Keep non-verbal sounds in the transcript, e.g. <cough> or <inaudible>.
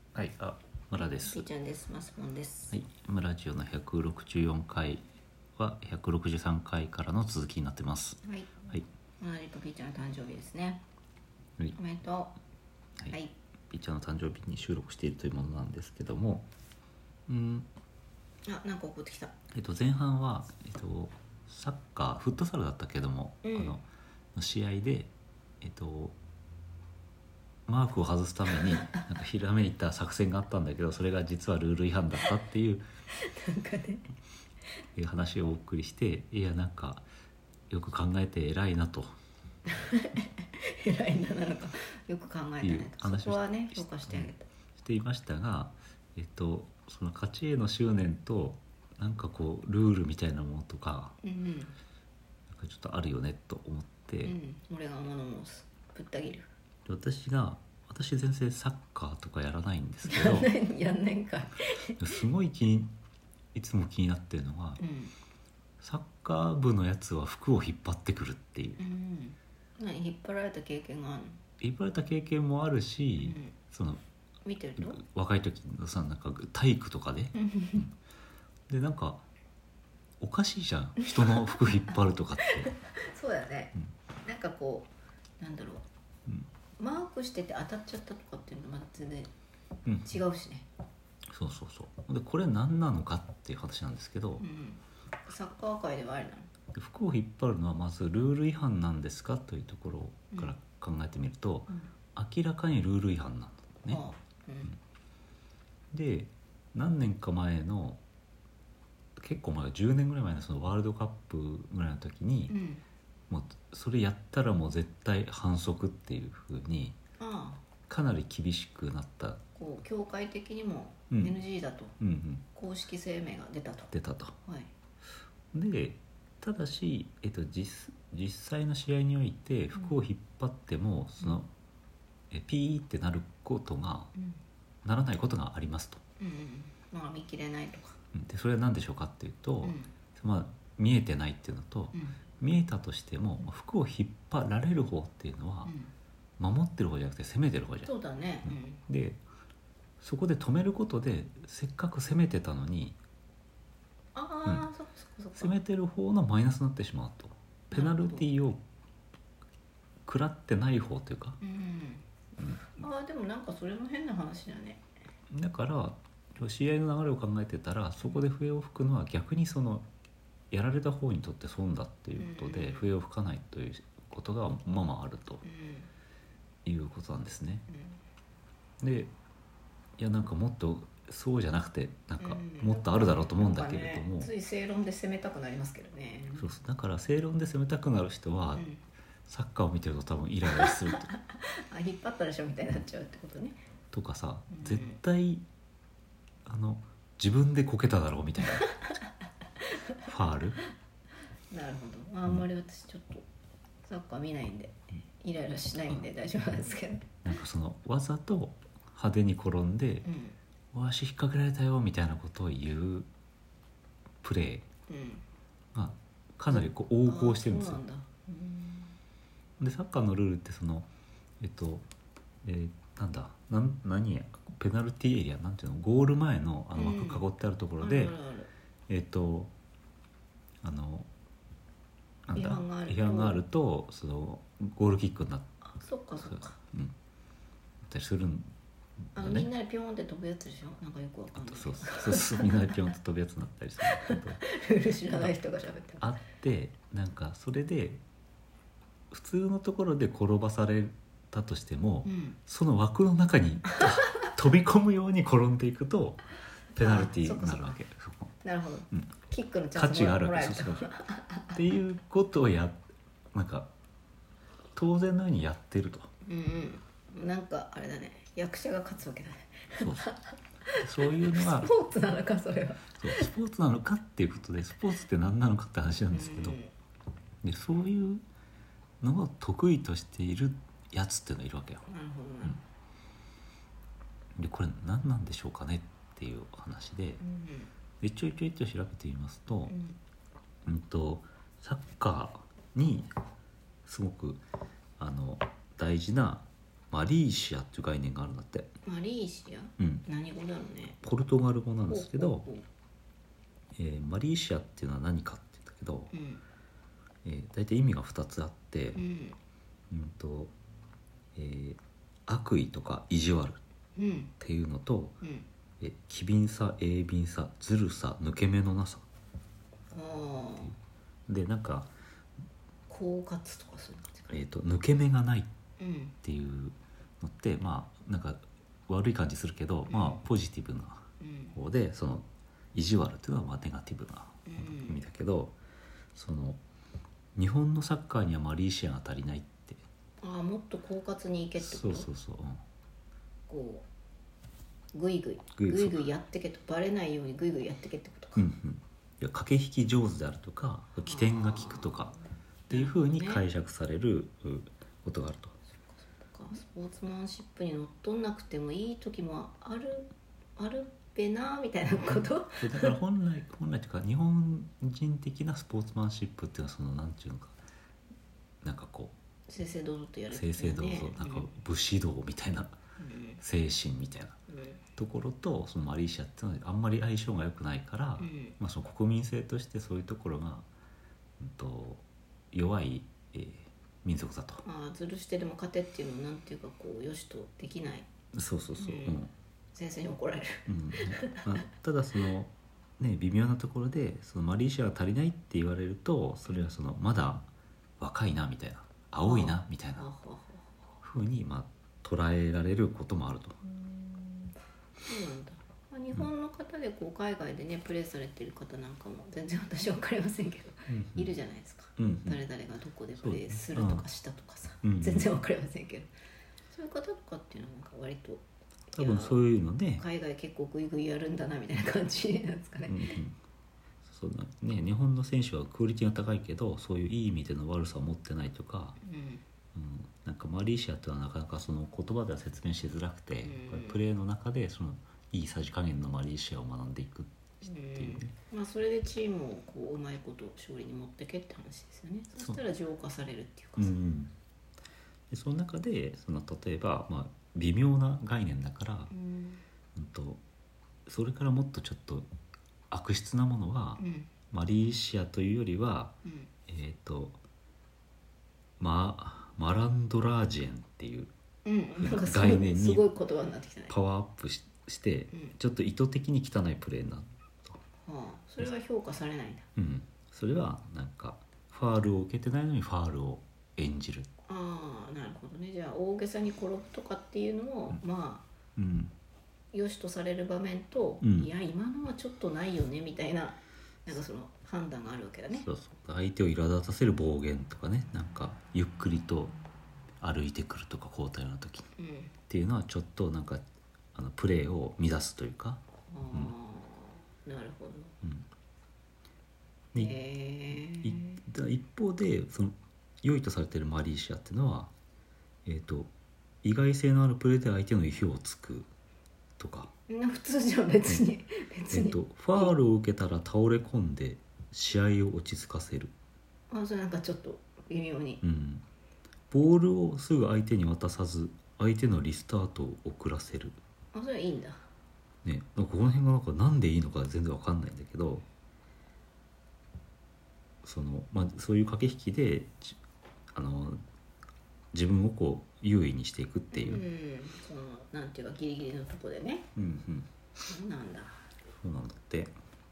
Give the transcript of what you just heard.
はいあ村でぴすっちゃんですマスモンですはい村ジオの164回は163回からの続きになってますはいはいマナリとぴっちゃんの誕生日ですねはいおめでとはういはいピッチャーの誕生日に収録しているというものなんですけどもうんあなんか送ってきたえっと前半はえっとサッカーフットサルだったけども、うんあのの試合でえっとマークを外すためになんかひらめいた作戦があったんだけどそれが実はルール違反だったっていうなんかね <laughs> いう話をお送りしていやなんかよく考えて偉いなと偉いななのかよく考えたいいね話をしそこはね評価してあげたしていましたが、えっと、その勝ちへの執念となんかこうルールみたいなものとかうんなんかちょっとあるよねと思って、うん、うん、俺が物申すぶった切る私が私全然サッカーとかやらないんですけど何 <laughs> やんないんかいすごい気にいつも気になってるのがうんサッカー部のやつは服を引っ張ってくるっていううん何引っ張られた経験があるの引っ張られた経験もあるし、うんその見てると若い時のさなんか体育とかでうんでなんかおかしいじゃん人の服引っ張るとかって、そうだねなんかこうなんだろううんマークしてて当たっちゃったとかっていうのはまた全然うん、違うしね、そうそうそうでこれ何なのかっていう話なんですけどう、ん、サッカー界ではあれなので服を引っ張るのはまずルール違反なんですかというところから考えてみると、明らかにルール違反なんだね、ああうんで何年か前の結構前10年ぐらい前のそのワールドカップぐらいの時にう、んもうそれやったらもう絶対反則っていうふうにああかなり厳しくなった、こう協会的にもうん NG だと、うんうん、公式声明が出たと出たと。はいでただし、えっと、実実際の試合において服を引っ張っても、そのえピーってなることがうんならないことがありますと。うんうんまあ見切れないとかうんでそれは何でしょうかっていううと、んまあ、見えてないっていうのと、うん見えたとしても服を引っ張られる方っていうのはう、ん守ってる方じゃなくて攻めてる方じゃん。そうだねうんでそこで止めることでせっかく攻めてたのにああ、そっかそっかそ攻っかめてる方のマイナスになってしまうとペナルティーを食らってない方というかうんああでもなんかそれも変な話だねだから試合の流れを考えてたらそこで笛を吹くのは逆にそのやられた方にとって損だっていうことうでん笛を吹かないということがまあまああるとうんいうことなんですね。うでいやなんかもっとそうじゃなくてなんかうんもっとあるだろうと思うんだけれどなんもかねつい正論で攻めたくなりますけどねそうそうだから正論で攻めたくなる人はうんサッカーを見てると多分イライラするとあ引っ張ったでしょみたいになっちゃうってことねとかさうん絶対あの自分でこけただろうみ <laughs> たいなファールなるほどああんまり私ちょっとサッカー見ないんでイライラしないんで大丈夫なんですけどなんかそのわざと派手に転んでうん「わし引っ掛けられたよ」みたいなことを言うプレうんーがかなりこう横行してるんですあよそう。なんだうんでサッカーのルールってそのえっとえーなんだなん何やペナルティーエリアなんていうのゴール前のあのう枠囲ってあるところあで、るあるえっ、とあのなん違だ反があると違反があるとそのゴールキックになっあそっかそっかうん、なったりするんあだのみんなね。でピョーンって飛ぶやつでしょなんかよくわかあんないとそうそうそうみんなでピョンと飛ぶやつになったりするんだ <laughs> けどルール知らない人が喋ってあまってなんかそれで普通のところで転ばされたとしても、うんその枠の中に飛び込むように転んでいくとペナルティあそっーか <laughs> にそっかなるわけそこなるほどうんキックのチャ価ンス値があるもわらけえそうたそうそうっていうことをやなんか当然のようにやってるとうんうんなんかあれだね役者が勝つわけだねそうそうそういうのがスポーツなのかそれはそうスポーツなのかっていうことでスポーツって何なのかって話なんですけどうんうんでそういうのを得意としているやつっていうのがいるわけよなるほどなでこれ何なんでしょうかねっていう話ででちょいちょいと調べてみますと、うんうんうんとサッカーにすごくあの大事なマリーシアっていう概念があるんだって、マリーシアうん、何語だろうねポルトガル語なんですけどほう、ほえーマリーシアっていうのは何かって言ったけど、うほううんえー大体意味が2つあってう、んうんとえー悪意とか意地悪っうんていうのと、うんえー機敏さ鋭敏さずるさ抜け目のなさああでなんか、狡猾とかそういう感じかえー、と抜け目がないっうんていうのってまあなんか悪い感じするけど、まあ、ポジティブなうん方でその意地悪っていうのはまあネガティブなう意味んだけど、その日本のサッカーにはマリーシアが足りないってああもっと狡猾にいけってことそうそうそう、うんこうグイグイググイイググイイやってけとバレないようにグイグイやってけってことか、うんうん、いや駆け引き上手であるとか起点が利くとかっていうふうに解釈されるうことがあると、そっかスポーツマンシップにのっとんなくてもいい時もあるあるべなみたいなこと <laughs> でだから本来本来というか日本人的なスポーツマンシップっていうのはそのなんていうのかなんかこ正々堂々とやうる正々堂々なんか武士道みたいなうん精神みたいなうんところとそのマリーシアっていうのはあんまり相性が良くないから、うんまあ、その国民性としてそういうところが、うん、と弱い、えー民族だと。ああずるしてでも勝てっていうのをなんていうかこうよしとできないそうそうそう、うん先生に怒られるうんまあ、ただそのね微妙なところでそのマリーシアが足りないって言われるとそれはそのまだ若いなみたいな青いなみたいあはなはふうにまあ捉えられることもあるとそうなんだまあ日本の方でこう海外でねプレーされてる方なんかも全然私分かりませんけどいるじゃないですか、うんうん誰々がどこでプレーするとかしたとかさ、うん全然わかりませんけど、そういう方とかっていうのはなんか割と多分そういうので、海外結構グイグイやるんだなみたいな感じなんですかねうんう、んそうだね、日本の選手はクオリティが高いけどそういういい意味での悪さを持ってないとか、うんうん、なんかマリーシアっていうのはなかなかその言葉では説明しづらくて、うんこれプレーの中でそのいいさじ加減のマリーシアを学んでいくっていうね。まあ、それでチームをこううまいこと勝利に持ってけって話ですよねそそしうたら浄化されるっていううかさ、ん、でその中でその例えば、まあ、微妙な概念だから、うんうん、とそれからもっとちょっと悪質なものは、うんマリーシアというよりは、うんえー、とママランドラージェンっていううん、なんかすご概念いにすごい言葉になってきたね、はパワーアップしして、うんちょっと意図的に汚いプレーになると、あ、それは評価されないんだうん、それはなんかファールを受けてないのにファールを演じる、ああなるほどねじゃあ大げさに転ぶとかっていうのも、まあうん、良しとされる場面と、うんいや今のはちょっとないよねみたいななんかその判断があるわけだねそうそう相手を苛立たせる暴言とかねなんかゆっくりと歩いてくるとか交代の時にっうんていうのはちょっとなんかあのプレーを乱すというか、あーなるほどうんへでえいだ一方でその良いとされてるマリーシアっていうのは、えー、と意外性のあるプレーで相手の意表をつくとか、な普通じゃん別にえ別ー、に、とファールを受けたら倒れ込んで試合を落ち着かせる。あそれなんかちょっと微妙にうん、ボールをすぐ相手に渡さず相手のリスタートを遅らせる、あそれはいいんだね、なんかこの辺がなんかなんでいいのか全然わかんないんだけどその、まあ、そういう駆け引きでじあの自分をこう優位にしていくっていうう、んそのなんていうかギリギリのとこでねうんうん、そうなんだそうなんだって